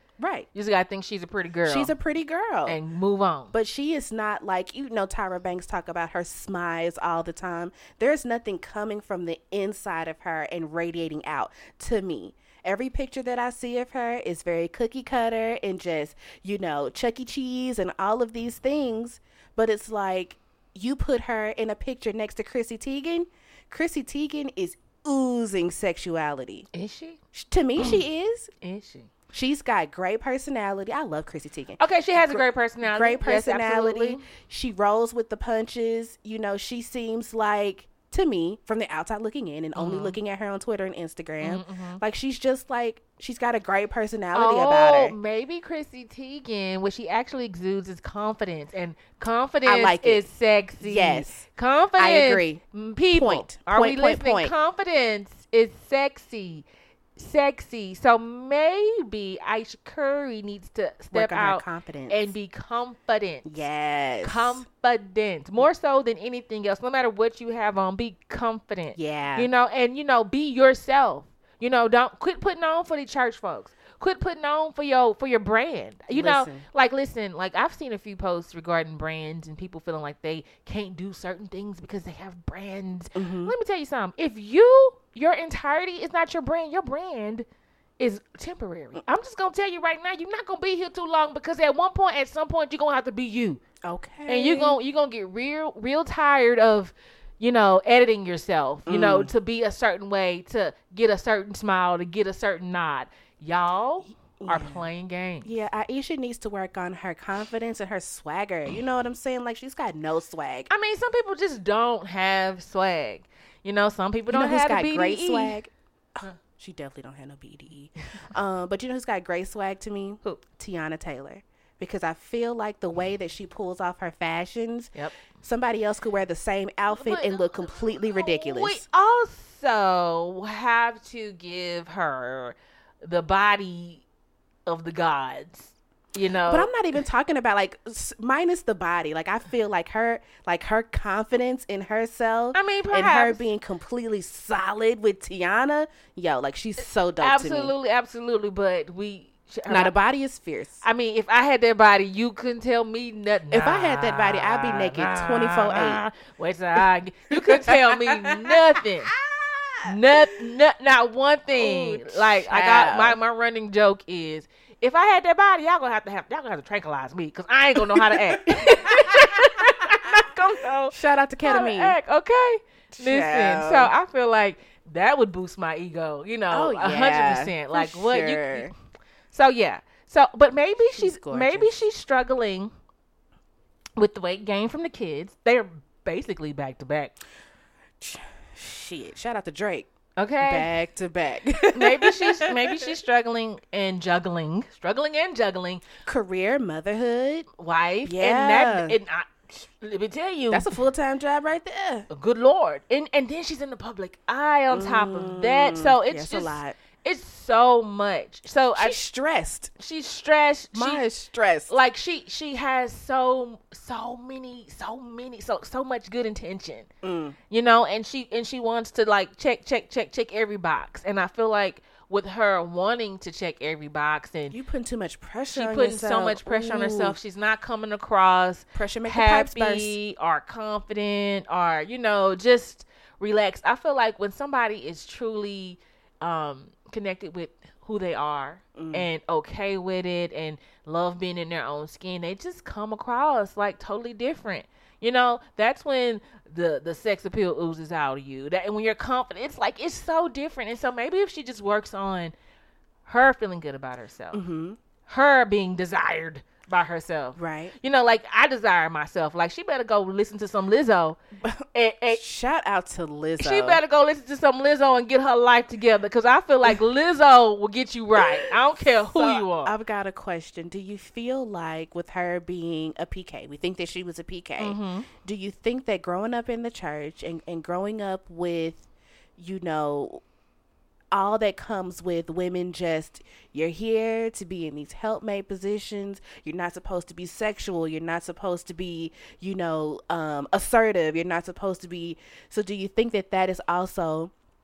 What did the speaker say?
right. you just gotta think she's a pretty girl She's a pretty girl. and move on but she is not like you know Tyra Banks talk about her smiles all the time. There's nothing coming from the inside of her and radiating out to me. Every picture that I see of her is very cookie cutter and just, you know, Chuck E. Cheese and all of these things. But it's like you put her in a picture next to Chrissy Teigen. Chrissy Teigen is oozing sexuality. is she Sh- To me, she is. is she She's got great personality. I love Chrissy Teigen. okay she has a great personality Great Yes, personality. absolutely. she rolls with the punches. You know, she seems like to me from the outside looking in and Mm-hmm. only looking at her on Twitter and Instagram, like she's just like she's got a great personality about Oh, her. maybe Chrissy Teigen, what she actually exudes is confidence, and confidence like it. is sexy. Yes. confidence. I agree. Mm, People, Point. are Point, we point, listening? point. Confidence is sexy, sexy. So maybe Aisha Curry needs to step Work on her out confidence. and be confident. Yes. Confident, more so than anything else. No matter what you have on, be confident. Yeah. You know, and you know, be yourself. You know, don't quit putting on for the church folks. Quit putting on for your for your brand. You know, Listen. like listen, like I've seen a few posts regarding brands and people feeling like they can't do certain things because they have brands. Mm-hmm. Let me tell you something. If you your entirety is not your brand, your brand is Mm. temporary. I'm just gonna tell you right now, you're not gonna be here too long because at one point, at some point, you're gonna have to be you okay. and you're gonna you're gonna get real real tired of you know editing yourself you know Mm. to be a certain way to get a certain smile to get a certain nod y'all are playing games Yeah, Aisha needs to work on her confidence and her swagger. You know what I'm saying? Like she's got no swag. i mean some people just don't have swag you know some people You know don't who's have E. the got great BDE. swag? She definitely don't have no BDE. um, but you know who's got great swag to me? Who? Tiana Taylor. Because I feel like the way that she pulls off her fashions, Yep. somebody else could wear the same outfit But- uh, and look completely ridiculous. We also have to give her the body of the gods. You know, But I'm not even talking about like s- minus the body. Like I feel like her, like her confidence in herself. I mean, and her perhaps. being completely solid with Tiana, yo, like she's so dope to me. absolutely, absolutely. But we sh- her Now the bo- body is fierce. I mean, if I had that body, you couldn't tell me nothing. If I had that body, I'd be Nah, naked nah, 24/8. nah. Wait till I get- you couldn't tell me nothing. Not, not, not one thing. Ooh, like I got Oh, child. my, my running joke is if I had that body, y'all gonna have to have y'all gonna have to tranquilize me because I ain't gonna know how to act. I'm not gonna know Shout out to how to Ketamine. act. Okay, listen. Child. So I feel like that would boost my ego. You know, Oh, a yeah, hundred percent. for Like what you- sure. you so yeah. So but maybe she's, gorgeous. maybe she's struggling with the weight gain from the kids. They're basically back to back. Shit. Shout out to Drake. Okay. Back to back. maybe she's maybe she's struggling and juggling, struggling and juggling career, motherhood. wife and Yeah. that and I, let me tell you That's a full time job right there. good lord and and then she's in the public eye on top of that so it's that's Mm. a just lot. it's so much so She's stressed. I she's stressed she- Mine is stressed. like she she has so so many so many so so much good intention you know and she and she wants to like check check check check every box and i feel like with her wanting to check every box and you putting too much pressure. she on putting so yourself. much pressure on Ooh. herself. She's not coming across Pressure make the pipes happy or confident or you know just relaxed. I feel like when somebody is truly um, connected with who they are Mm. and okay with it and love being in their own skin, they just come across like totally different. You know, that's when the the sex appeal oozes out of you. That and when you're confident, it's like it's so different. And so maybe if she just works on her feeling good about herself, her being desired by herself. Mm-hmm. Right. You know, like I desire myself. Like she better go listen to some Lizzo. and, and Shout out to Lizzo. she better go listen to some Lizzo and get her life together. Because I feel like Lizzo will get you right. I don't care who So, you are. I've got a question. Do you feel like with her being a PK, we think that she was a PK. Mm-hmm. Do you think that growing up in the church and, and growing up with, you know, all that comes with women just you're here to be in these helpmate positions you're not supposed to be sexual you're not supposed to be you know um, assertive you're not supposed to be so do you think that that is also